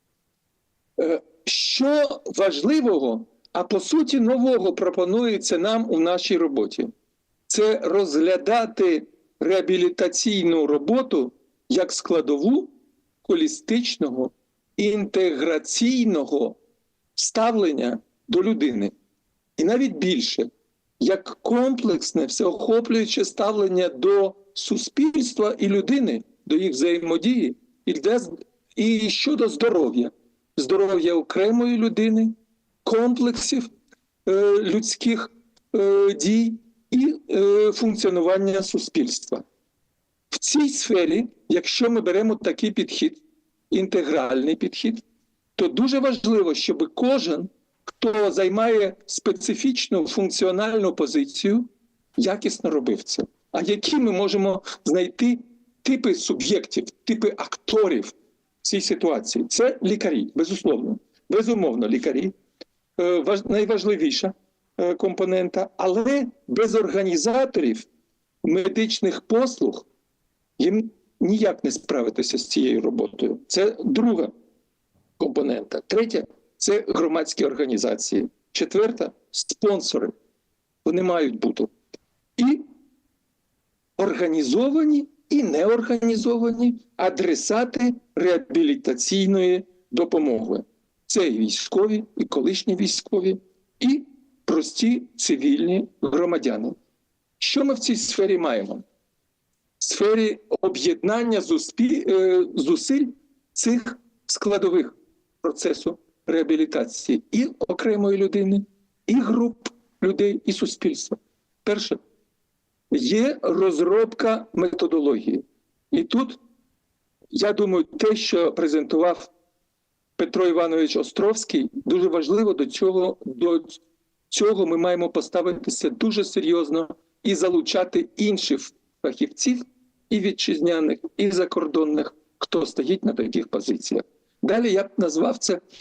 Е, Що важливого, а по суті нового пропонується нам у нашій роботі? Це розглядати реабілітаційну роботу як складову холістичного інтеграційного ставлення до людини. І навіть більше, як комплексне, всеохоплююче ставлення до суспільства і людини, до їх взаємодії, для, і щодо здоров'я, здоров'я окремої людини, комплексів е, людських е, дій і е, функціонування суспільства. В цій сфері, якщо ми беремо такий підхід, інтегральний підхід, то дуже важливо, щоб кожен, хто займає специфічну функціональну позицію, якісно робив це. А які ми можемо знайти типи суб'єктів, типи акторів цій ситуації? Це лікарі, безусловно, безумовно, лікарі. Е, найважливіша е, компонента, але без організаторів медичних послуг їм ніяк не справитися з цією роботою. Це друга компонента. Третя це громадські організації. Четверта спонсори. Вони мають бути. І організовані і неорганізовані адресати реабілітаційної допомоги. Це і військові, і колишні військові, і прості цивільні громадяни. Що ми в цій сфері маємо? В сфері об'єднання зуспі- е, зусиль цих складових процесу реабілітації і окремої людини, і груп людей, і суспільства. Перше, є розробка методології. І тут, я думаю, те, що презентував Петро Іванович Островський, дуже важливо до цього, до цього ми маємо поставитися дуже серйозно і залучати інших фахівців, і вітчизняних, і закордонних, хто стоїть на таких позиціях. Далі я б назвав це,